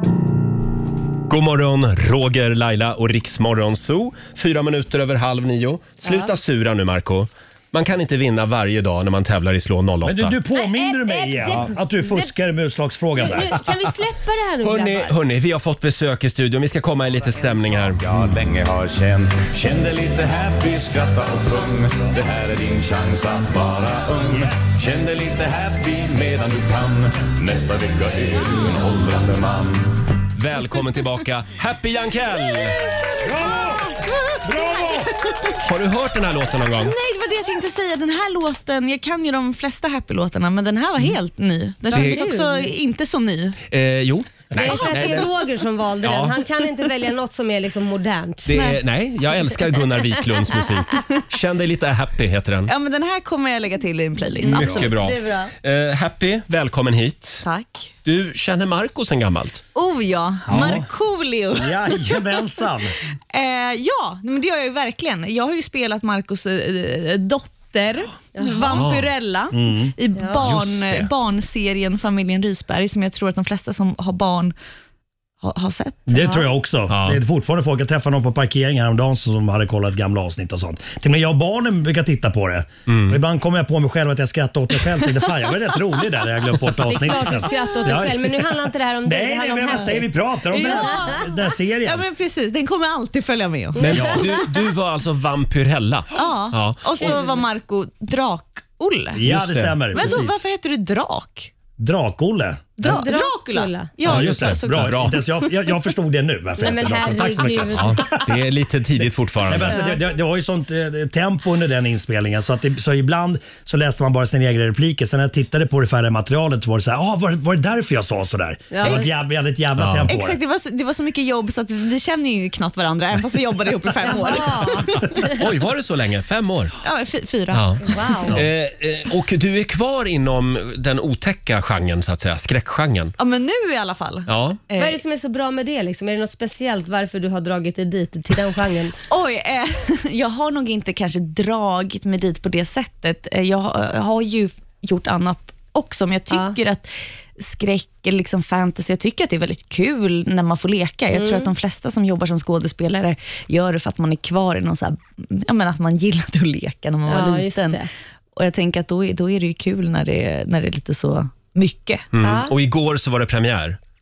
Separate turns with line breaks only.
God morgon, Roger, Laila och Riksmorgon Zoo. Fyra minuter över halv nio. Sluta
Ja.
sura nu, Marco. Man kan inte vinna varje dag när man tävlar i Slå 08.
Men du, du påminner du mig
Nej,
igen
eh,
att du
zip-
fuskar med utslagsfrågan
Nu,
där.
kan vi släppa det här nu
Hörni,
grabbar?
hörni, vi har fått besök i studion. Vi ska komma i lite stämning här. Jag länge har känt,
Kände lite happy, skratta och sjung Det här är din chans att vara ung Kände lite happy medan du kan Nästa vecka är du en åldrande man
Välkommen tillbaka, Happy Jankell!
Bravo!
Har du hört den här låten någon gång?
Nej, det var det jag tänkte säga. Den här låten, jag kan ju de flesta Happy-låtarna, men den här var helt ny. Den
Det-
kändes också
Kul.
inte så ny.
Eh, jo.
Det är för att det är
den-
Roger som valde
Ja.
den. Han kan inte välja något som är liksom modernt.
det är, nej, jag älskar Gunnar Wiklunds musik. Känn dig lite happy, heter den.
Ja, men den här kommer jag lägga till i en playlist.
Mycket
Absolut.
bra. Eh, happy, välkommen hit.
Tack.
Du känner Marco sen gammalt?
Oh ja,
Ja.
Markoolio.
Jajamensan.
eh, ja, men det gör jag ju verkligen. Jag har ju spelat Marcos eh, dotter, Vampyrella,
Mm.
i
Ja. Just det.
barn, barnserien Familjen Rysberg, som jag tror att de flesta som har barn ha, ha sett.
Det
Ja.
tror jag också. Det är fortfarande folk. Jag träffade någon på parkeringen häromdagen som hade kollat gamla avsnitt och sånt. Till och med jag och barnen brukar titta på det.
Mm.
Och ibland kommer jag på mig själv att jag skrattar åt mig själv. Tänkte, Fan, jag var rätt rolig där när jag glömt bort
Det är
avsnittet.
klart du skrattar åt dig
Ja.
själv, men nu handlar inte det här om dig.
Nej,
det
nej,
handlar
men
om
jag
Harry.
säger vi pratar om den här-
Ja.
den här serien.
Ja, men precis. Den kommer alltid följa med oss.
Men du, du var alltså vampyrhella?
Ja. och så var Marco Drak-Olle.
Ja, det stämmer,
Men då,
precis.
varför heter du Drak?
Drak-Olle.
Dra-
Ja,
Dracula.
Ja, just det.
såklart.
Bra. Bra. Inte ens Jag, jag, jag förstod det nu. Varför
Nej,
jag
men
heter Drak. Tack så mycket.
Ja, det är lite tidigt fortfarande.
Nej, men alltså, det, det, det var ju sånt eh, tempo under den inspelningen så, att det, så ibland så läste man bara sina egna repliker. Sen när jag tittade på det färdiga materialet var det så här, ah, var, var det därför jag sa sådär? det
Ja,
var ett
just-
jävla, jävligt jävla tempo.
Exakt, det var, så, det var så mycket jobb så att vi känner ju knappt varandra även fast vi jobbade ihop i fem år.
Oj, var det så länge? Fem år?
Ja, fy- fyra.
Ja.
Wow.
Eh, eh, och du är kvar inom den otäcka genren, så att säga. Skräckgenren.
Ja, men nu i alla fall. Eh,
Ja.
Eh.
Mm.
Vad är det som är så bra med det? Liksom? Är det något speciellt varför du har dragit dig dit, till den genren?
Oj, eh, jag har nog inte kanske dragit mig dit på det sättet. Eh, Jag har, jag har ju gjort annat också, men jag tycker att skräck eller liksom fantasy, jag tycker att det är väldigt kul när man får leka. Jag
Mm.
tror att de flesta som jobbar som skådespelare gör det för att man är kvar i någon så här, ja, men att man gillade att leka när man var
Ja, just
liten.
det.
Och jag tänker att då, är- då är det ju kul när det, när det är lite så mycket.
Mm. Och igår så var det premiär.